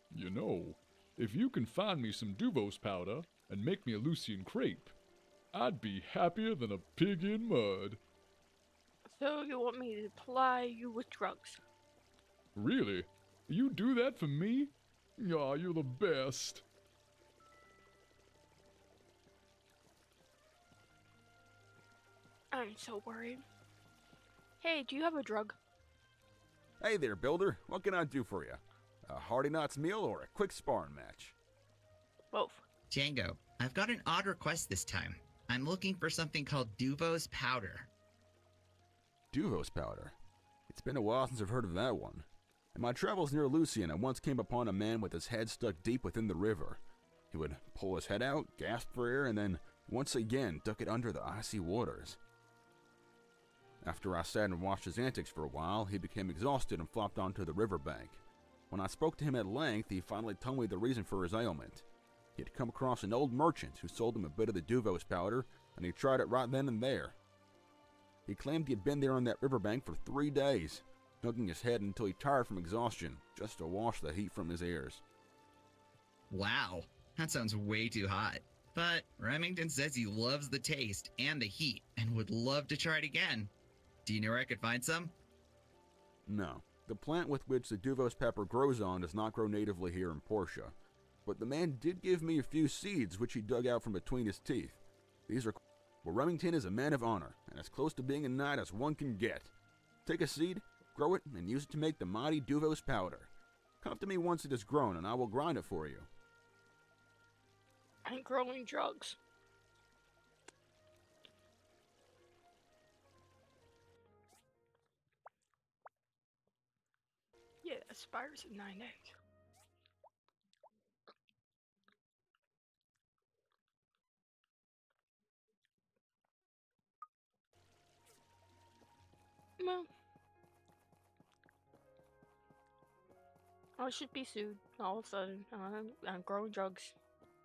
You know, if you can find me some Duvos powder and make me a Lucian crepe, I'd be happier than a pig in mud. So you want me to ply you with drugs? Really? You do that for me? Aw, you're the best. I'm so worried. Hey, do you have a drug? Hey there, Builder. What can I do for you? A Hardy Knots meal or a quick sparring match? Both. Django, I've got an odd request this time. I'm looking for something called Duvos powder. Duvos powder. It's been a while since I've heard of that one. In my travels near Lucian, I once came upon a man with his head stuck deep within the river. He would pull his head out, gasp for air, and then once again duck it under the icy waters. After I sat and watched his antics for a while, he became exhausted and flopped onto the riverbank. When I spoke to him at length, he finally told me the reason for his ailment. He had come across an old merchant who sold him a bit of the Duvos powder, and he tried it right then and there. He claimed he had been there on that riverbank for three days, hugging his head until he tired from exhaustion, just to wash the heat from his ears. Wow, that sounds way too hot. But Remington says he loves the taste and the heat and would love to try it again. Do you know where I could find some? No, the plant with which the Duvos pepper grows on does not grow natively here in Portia. But the man did give me a few seeds which he dug out from between his teeth. These are. Well, Remington is a man of honor, and as close to being a knight as one can get. Take a seed, grow it, and use it to make the mighty Duvos powder. Come to me once it is grown, and I will grind it for you. And growing drugs. Yeah, Aspires at 9 8. Well, Oh, I should be sued all of a sudden. I'm, I'm growing drugs.